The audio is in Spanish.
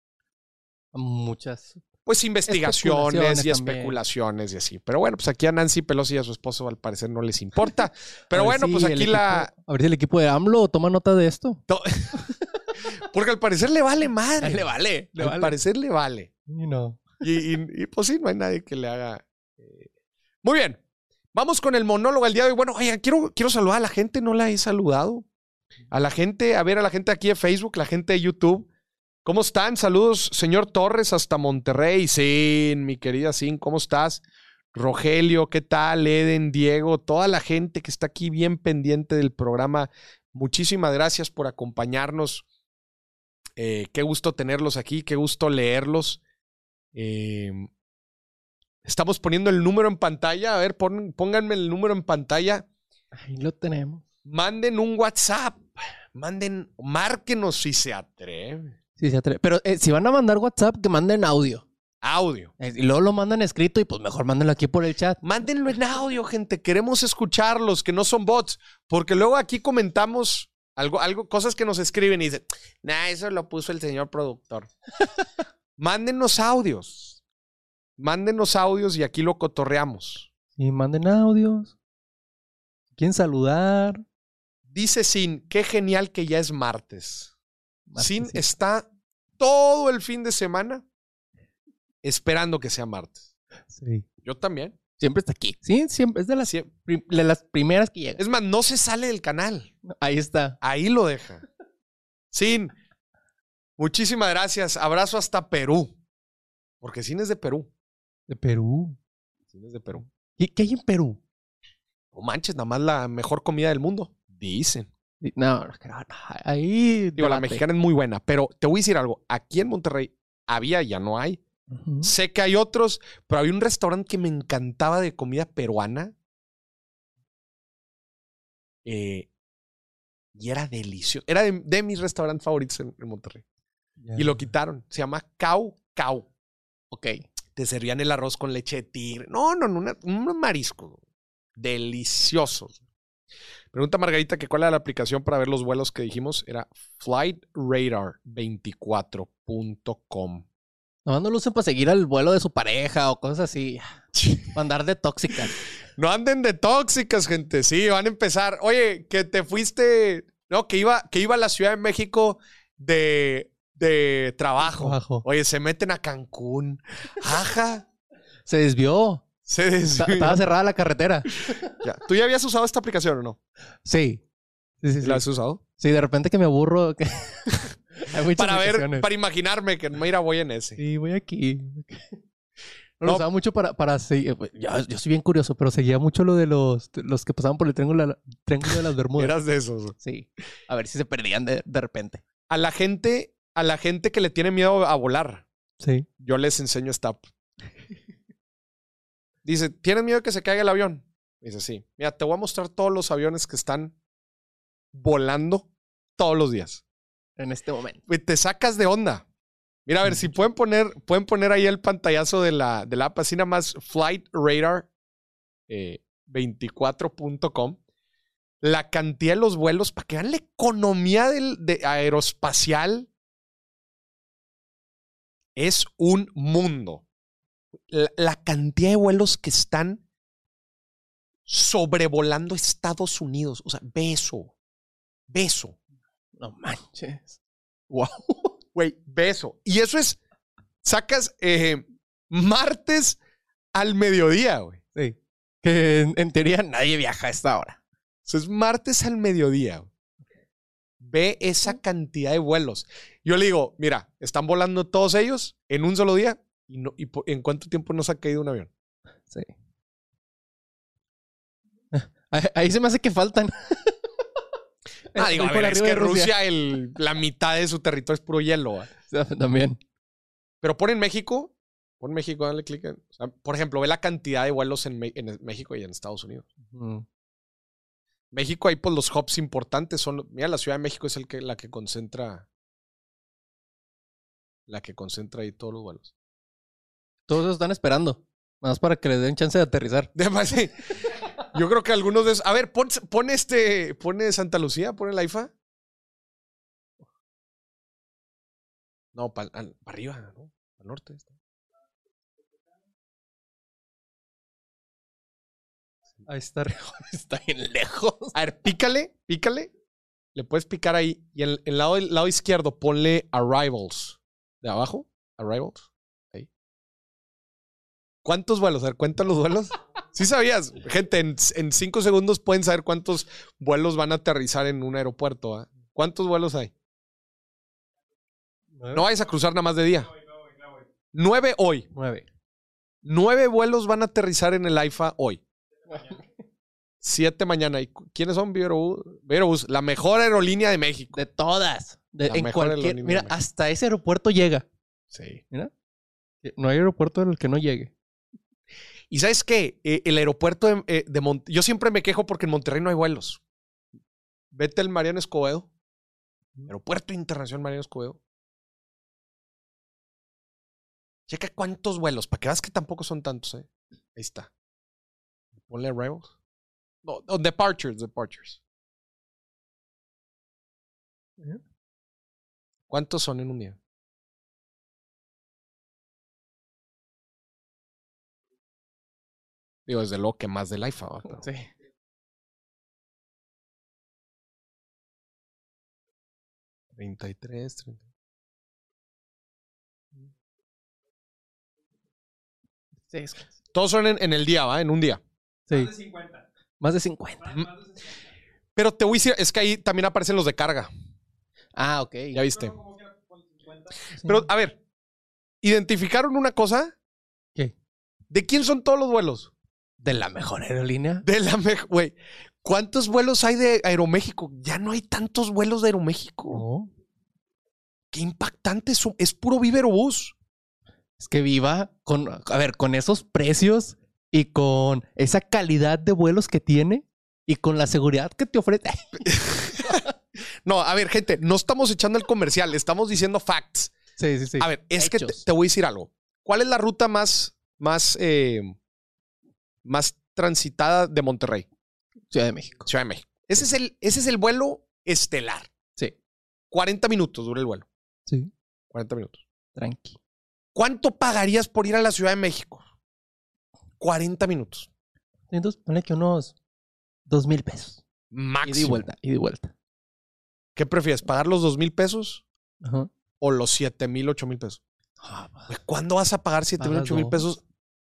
Muchas pues investigaciones y Especulaciones también. y así. Pero bueno, pues aquí a Nancy Pelosi y a su esposo al parecer no les importa. Pero bueno, si pues aquí equipo- la... A ver si el equipo de AMLO toma nota de esto. Porque al parecer le vale madre. Le vale, le al vale. parecer le vale. Y no. Y, y- y, pues sí, no hay nadie que le haga. eh. Muy bien. Vamos con el monólogo al día de hoy. Bueno, oigan, quiero, quiero saludar a la gente, no la he saludado. A la gente, a ver, a la gente aquí de Facebook, la gente de YouTube. ¿Cómo están? Saludos, señor Torres, hasta Monterrey. Sin, mi querida Sin, ¿cómo estás? Rogelio, ¿qué tal? Eden, Diego, toda la gente que está aquí bien pendiente del programa. Muchísimas gracias por acompañarnos. Eh, qué gusto tenerlos aquí, qué gusto leerlos. Eh, estamos poniendo el número en pantalla. A ver, pon- pónganme el número en pantalla. Ahí lo tenemos. Manden un WhatsApp. Manden, márquenos si se atreve. Sí, se atreve. Pero eh, si van a mandar WhatsApp, que manden audio. Audio. Y luego lo mandan escrito y pues mejor mándenlo aquí por el chat. Mándenlo en audio, gente. Queremos escucharlos, que no son bots. Porque luego aquí comentamos algo, algo, cosas que nos escriben y dicen, nah, eso lo puso el señor productor. Mándenos audios. Mándenos audios y aquí lo cotorreamos. Y manden audios. ¿Quieren saludar? Dice Sin, qué genial que ya es martes. Sin está todo el fin de semana esperando que sea martes. Sí. Yo también. Siempre está aquí. Sí, siempre. Es de las, Sie- prim- de las primeras que llegan. Es más, no se sale del canal. Ahí está. Ahí lo deja. Sin, muchísimas gracias. Abrazo hasta Perú. Porque Sin es de Perú. De Perú. Sin es de Perú. ¿Y qué hay en Perú? No manches, nada más la mejor comida del mundo. Dicen. Y- No, no, no, ahí. Digo, la mexicana es muy buena. Pero te voy a decir algo. Aquí en Monterrey había, ya no hay. Sé que hay otros, pero había un restaurante que me encantaba de comida peruana. Eh, y era delicioso. Era de, de mis restaurantes favoritos en, en Monterrey. Y lo quitaron. Se llama Cau Cau. Ok. Te servían el arroz con leche de tigre. No, no, no, un marisco. Deliciosos. Pregunta Margarita que cuál era la aplicación para ver los vuelos que dijimos. Era flightradar24.com. Nomás no lo usen para seguir al vuelo de su pareja o cosas así. Para andar de tóxica. No anden de tóxicas, gente. Sí, van a empezar. Oye, que te fuiste. No, que iba, que iba a la Ciudad de México de, de trabajo. Trabajo. Oye, se meten a Cancún. Ajá. Se desvió. Se desvió. Estaba cerrada la carretera. Ya. ¿Tú ya habías usado esta aplicación o no? Sí. Sí, sí, sí. ¿La has usado? Sí, de repente que me aburro. que- Hay Para ver, para imaginarme que mira, voy en ese. Sí, voy aquí. No, No. lo usaba mucho para, para seguir. Yo, yo soy bien curioso, pero seguía mucho lo de los, los que pasaban por el triángulo, triángulo de las Bermudas. Eras de esos. Sí. A ver si se perdían de, de repente. A la gente, a la gente que le tiene miedo a volar, Sí. yo les enseño esta. Dice, ¿tienes miedo que se caiga el avión? Dice, sí. Mira, te voy a mostrar todos los aviones que están volando todos los días. En este momento. Te sacas de onda. Mira, a ver, si pueden poner, pueden poner ahí el pantallazo de la, de la app, así nada más flightradar24.com. la cantidad de los vuelos, para que vean la economía del, de aeroespacial, es un mundo. La, la cantidad de vuelos que están sobrevolando Estados Unidos. O sea, beso. Beso. No manches. Wow. Güey, beso. Y eso es, sacas eh, martes al mediodía, güey. Sí. Que en, en teoría nadie viaja a esta hora. Eso es martes al mediodía. güey. Ve esa cantidad de vuelos. Yo le digo, mira, están volando todos ellos en un solo día. ¿Y, no, y en cuánto tiempo nos ha caído un avión? Sí. Ahí, ahí se me hace que faltan. Ah, digo, a ver, es que Rusia, el- la mitad de su territorio es puro hielo. También. Pero pon en México, pon México, dale clic. en- o sea, por ejemplo, ve la cantidad de vuelos en, México y en Estados Unidos. Mm. México, ahí pues los hubs importantes son. Mira, la Ciudad de México es el que, la que concentra. La que concentra ahí todos los vuelos. Todos están esperando. Más para que les den chance de aterrizar. Además, sí, yo creo que algunos de esos. A ver, pon, este. Pone Santa Lucía, pone la IFA. No, para arriba, ¿no? Para norte. Está. Ahí está, está bien lejos. A ver, pícale, pícale. Le puedes picar ahí. Y el, el lado, lado izquierdo, ponle Arrivals. De abajo, Arrivals. Ahí. ¿Cuántos vuelos? A ver, cuentan los vuelos. Sí sabías. Gente, en, en cinco segundos pueden saber cuántos vuelos van a aterrizar en un aeropuerto. ¿ah? ¿Cuántos vuelos hay? No vayas a cruzar nada más de día. Nueve hoy. Nueve. Nueve vuelos van a aterrizar en el AIFA hoy. Siete mañana. ¿Y quiénes son? Viverobús, la mejor aerolínea de México. De todas. De- La en mejor cualquier. Mira, hasta ese aeropuerto llega. Sí. Mira. No hay aeropuerto en el que no llegue. Y sabes qué? Eh, el aeropuerto de, eh, de Mon- Yo siempre me quejo porque en Monterrey no hay vuelos. Vete al Mariano Escobedo. Aeropuerto Internacional Mariano Escobedo. Checa cuántos vuelos, para que veas que tampoco son tantos, ¿eh? Ahí está. Ponle arrivals. No, no, departures, departures. ¿Cuántos son en un día? Digo, desde luego que más del IFA. Pero- Sí. Treinta y tres, treinta. Todos son en, en el día, ¿va? En un día. sí. Más de 50. Pero te voy a decir, es que ahí también aparecen los de carga. Ah, ok. Ya viste. Pero, a ver, ¿identificaron una cosa? ¿Qué? ¿De quién son todos los vuelos? De la mejor aerolínea. De la mejor, güey. ¿Cuántos vuelos hay de Aeroméxico? Ya no hay tantos vuelos de Aeroméxico. No. Qué impactante es, es puro Viverobús. Es que viva con, a ver, con esos precios y con esa calidad de vuelos que tiene y con la seguridad que te ofrece. No, a ver, gente, no estamos echando el comercial, estamos diciendo facts. Sí, sí, sí. A ver, es que te voy a decir algo. ¿Cuál es la ruta más, más, eh, más transitada de Monterrey? Ciudad de México. Ciudad de México. Ese es el, ese es el vuelo estelar. Sí. 40 minutos dura el vuelo. Sí. 40 minutos. Tranqui. ¿Cuánto pagarías por ir a la Ciudad de México? 40 minutos. Entonces, ponle que unos dos mil pesos. Máximo. Y de vuelta, y de vuelta. ¿Qué prefieres? ¿Pagar los 2 mil pesos Ajá. o los 7 mil, 8 mil pesos? Ah, ¿Cuándo vas a pagar 7 mil, Pagas 8 mil pesos